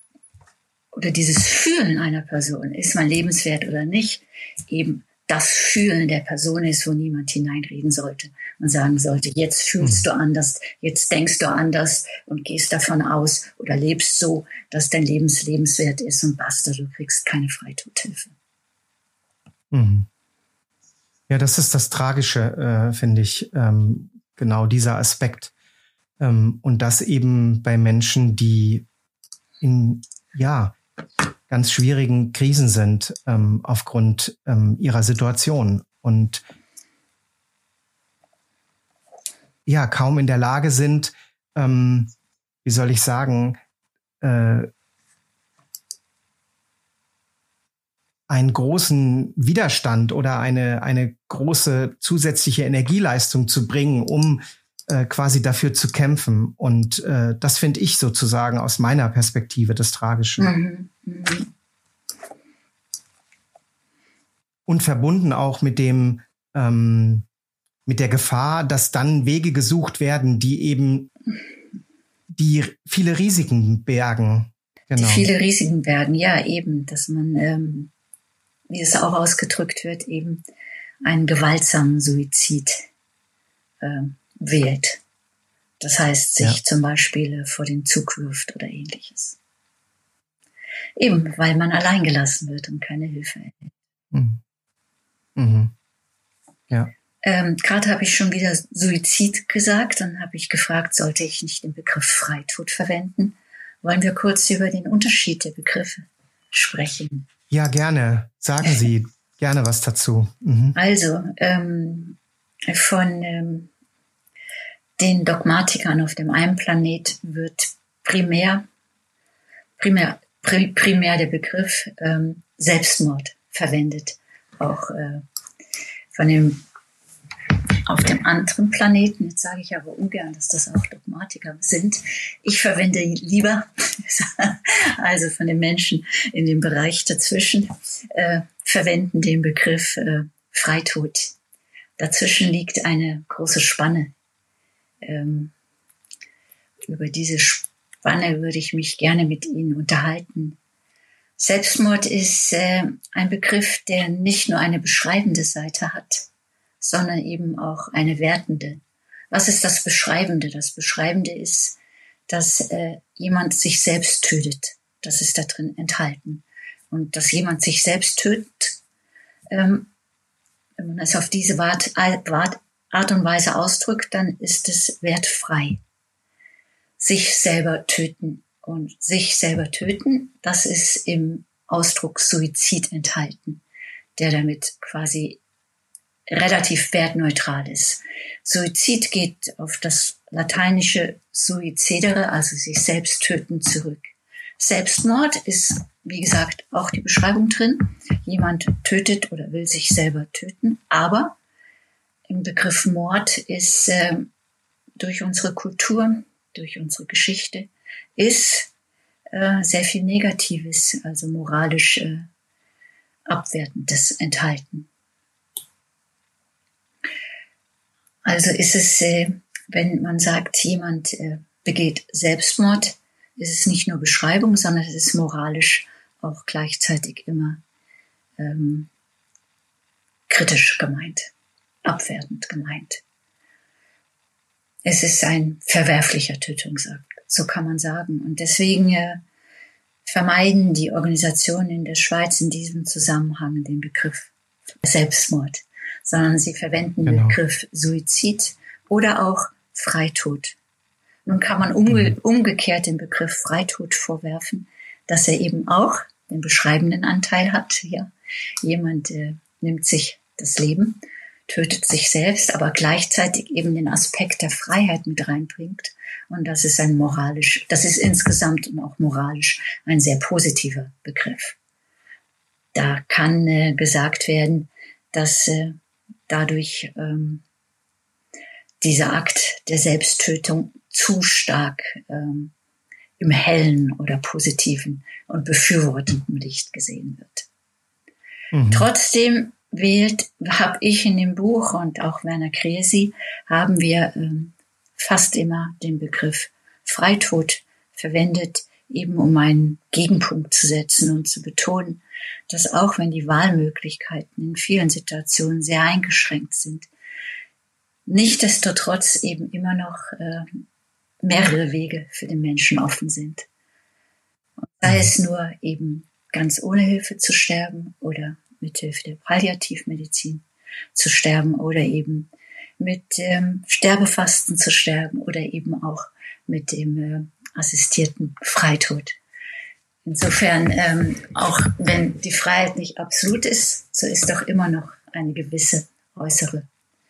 oder dieses Fühlen einer Person, ist man lebenswert oder nicht, eben das Fühlen der Person ist, wo niemand hineinreden sollte und sagen sollte, jetzt fühlst du anders, jetzt denkst du anders und gehst davon aus oder lebst so, dass dein Leben lebenswert ist und basta, du kriegst keine Freitothilfe. Mhm. Ja, das ist das Tragische, äh, finde ich, ähm, genau dieser Aspekt. Ähm, und das eben bei Menschen, die in, ja, ganz schwierigen Krisen sind ähm, aufgrund ähm, ihrer Situation. Und ja kaum in der Lage sind, ähm, wie soll ich sagen, äh, einen großen Widerstand oder eine, eine große zusätzliche Energieleistung zu bringen, um äh, quasi dafür zu kämpfen. Und äh, das finde ich sozusagen aus meiner Perspektive das Tragische. Mhm. Mhm. Und verbunden auch mit dem, ähm, mit der Gefahr, dass dann Wege gesucht werden, die eben die viele Risiken bergen. Genau. Die viele Risiken bergen, ja, eben, dass man, ähm, wie es auch ausgedrückt wird, eben einen gewaltsamen Suizid äh, wählt. Das heißt, sich ja. zum Beispiel vor den Zug wirft oder ähnliches. Eben, weil man allein gelassen wird und keine Hilfe erhält. Mhm. Mhm. Ja. Ähm, Gerade habe ich schon wieder Suizid gesagt, dann habe ich gefragt, sollte ich nicht den Begriff Freitod verwenden? Wollen wir kurz über den Unterschied der Begriffe sprechen? Ja, gerne. Sagen Sie gerne was dazu. Mhm. Also, ähm, von ähm, den Dogmatikern auf dem einen Planet wird primär, primär, primär der Begriff ähm, Selbstmord verwendet. Auch äh, von dem auf dem anderen Planeten, jetzt sage ich aber ungern, dass das auch Dogmatiker sind, ich verwende lieber, also von den Menschen in dem Bereich dazwischen, äh, verwenden den Begriff äh, Freitod. Dazwischen liegt eine große Spanne ähm, über diese Spanne würde ich mich gerne mit Ihnen unterhalten. Selbstmord ist äh, ein Begriff, der nicht nur eine beschreibende Seite hat, sondern eben auch eine wertende. Was ist das Beschreibende? Das Beschreibende ist, dass äh, jemand sich selbst tötet. Das ist da drin enthalten. Und dass jemand sich selbst tötet, ähm, wenn man es auf diese Art, Art, Art und Weise ausdrückt, dann ist es wertfrei. Sich selber töten. Und sich selber töten, das ist im Ausdruck Suizid enthalten, der damit quasi relativ wertneutral ist. Suizid geht auf das lateinische suicedere, also sich selbst töten, zurück. Selbstmord ist, wie gesagt, auch die Beschreibung drin. Jemand tötet oder will sich selber töten, aber im Begriff Mord ist äh, durch unsere Kultur, durch unsere Geschichte, ist äh, sehr viel Negatives, also moralisch äh, Abwertendes enthalten. Also ist es, äh, wenn man sagt, jemand äh, begeht Selbstmord, ist es nicht nur Beschreibung, sondern es ist moralisch auch gleichzeitig immer ähm, kritisch gemeint abwertend gemeint. Es ist ein verwerflicher Tötungsakt, so kann man sagen. Und deswegen äh, vermeiden die Organisationen in der Schweiz in diesem Zusammenhang den Begriff Selbstmord, sondern sie verwenden genau. den Begriff Suizid oder auch Freitod. Nun kann man umge mhm. umgekehrt den Begriff Freitod vorwerfen, dass er eben auch den beschreibenden Anteil hat. Ja, jemand äh, nimmt sich das Leben tötet sich selbst, aber gleichzeitig eben den Aspekt der Freiheit mit reinbringt. Und das ist ein moralisch, das ist insgesamt und auch moralisch ein sehr positiver Begriff. Da kann äh, gesagt werden, dass äh, dadurch ähm, dieser Akt der Selbsttötung zu stark ähm, im hellen oder positiven und befürwortenden Licht gesehen wird. Mhm. Trotzdem wählt, habe ich in dem Buch und auch Werner Kresi, haben wir ähm, fast immer den Begriff Freitod verwendet, eben um einen Gegenpunkt zu setzen und zu betonen, dass auch wenn die Wahlmöglichkeiten in vielen Situationen sehr eingeschränkt sind, nichtdestotrotz eben immer noch äh, mehrere Wege für den Menschen offen sind. sei es nur eben ganz ohne Hilfe zu sterben oder mithilfe der Palliativmedizin zu sterben oder eben mit ähm, Sterbefasten zu sterben oder eben auch mit dem äh, assistierten Freitod. Insofern, ähm, auch wenn die Freiheit nicht absolut ist, so ist doch immer noch eine gewisse äußere